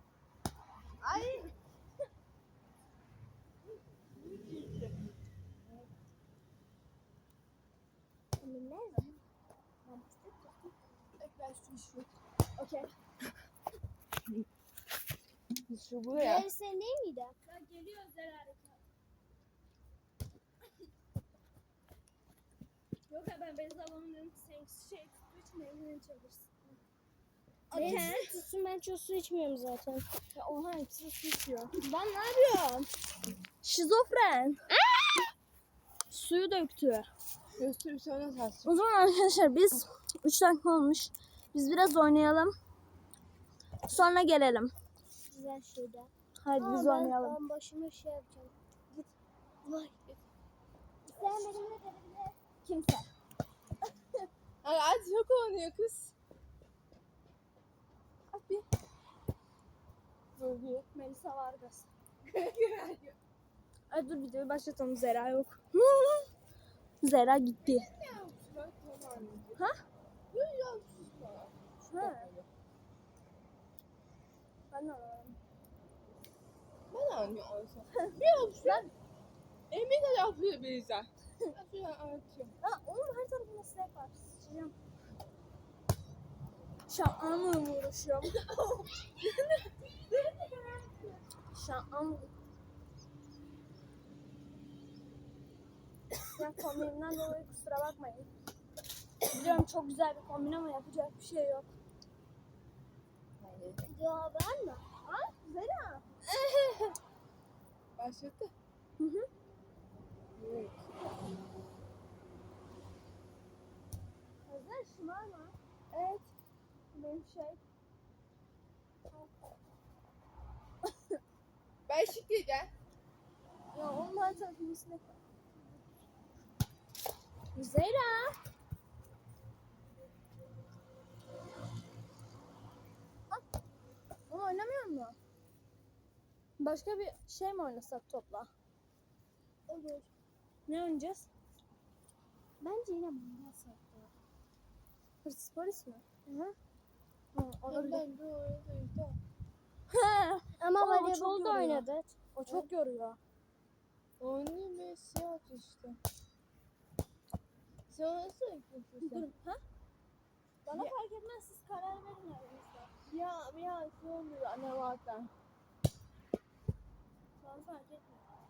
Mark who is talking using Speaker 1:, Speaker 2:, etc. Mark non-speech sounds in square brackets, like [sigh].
Speaker 1: Ay. Ben şu.
Speaker 2: Okey.
Speaker 1: Şu buraya.
Speaker 3: Diğeri senin değil miydi?
Speaker 2: Ya geliyor Zera Yok ya ben Beyza ablamın dedim ki sen şey tuttuğu için içebilirsin.
Speaker 3: Benim su tutsun ben çok su içmiyorum zaten.
Speaker 2: Ya oha hepsi su içiyor. Ben ne yapıyorum? Şizofren. Suyu döktü.
Speaker 1: Göster sonra sarsın.
Speaker 2: O zaman arkadaşlar biz 3 dakika olmuş. Biz biraz oynayalım. Sonra gelelim.
Speaker 3: Güzel şeyler.
Speaker 2: Hadi
Speaker 3: Aa,
Speaker 2: biz oynayalım.
Speaker 3: ben başıma şey yapacağım. Git. Vay. İstemedim de dedim
Speaker 2: Kimse. [laughs]
Speaker 1: Ay az çok oynuyor kız. At bir. Böyle.
Speaker 2: Melisa Vargas. [laughs] Hadi dur videoyu başlatalım. Zera yok. [laughs] Zera gitti. Ha? Ha. Ben de
Speaker 1: Ben anlıyorum. Biliyor musun? Emin de yapıyor Beyza. Ben şöyle anlatıyorum.
Speaker 2: Ha, onun her tarafı nasıl yapar? Sıçacağım. Şahanla mı uğraşıyorum? Şahan. Ya kombinimden dolayı kusura bakmayın. Biliyorum çok güzel bir kombin ama yapacak bir şey yok.
Speaker 3: Dua var mı?
Speaker 2: Ha? Zera.
Speaker 1: Başladı.
Speaker 2: Hı hı.
Speaker 1: Evet.
Speaker 2: Özel şımarma. Evet. Benim şey. [laughs]
Speaker 1: Ben şık diyeceğim.
Speaker 2: Ya her tarafının üstüne koy. Zera. Ah, Onu oynamıyor mu? Başka bir şey mi oynasak topla?
Speaker 3: Olur.
Speaker 2: Ne oynayacağız?
Speaker 3: Bence yine sonra.
Speaker 2: Hırsız polis mi?
Speaker 3: Hı.
Speaker 2: Hı, olabilir.
Speaker 1: Ben
Speaker 3: Ama
Speaker 2: Aa, o
Speaker 3: voleybol da oynadık.
Speaker 2: o çok yoruyor.
Speaker 1: Oynuyor ve siyah işte. Sen nasıl yapıyorsun sen?
Speaker 2: Ha? Bana
Speaker 1: Ya-
Speaker 2: fark etmez siz karar verin aranızda.
Speaker 1: Ya ya şey oluyor anne varken.
Speaker 2: Fark etmez.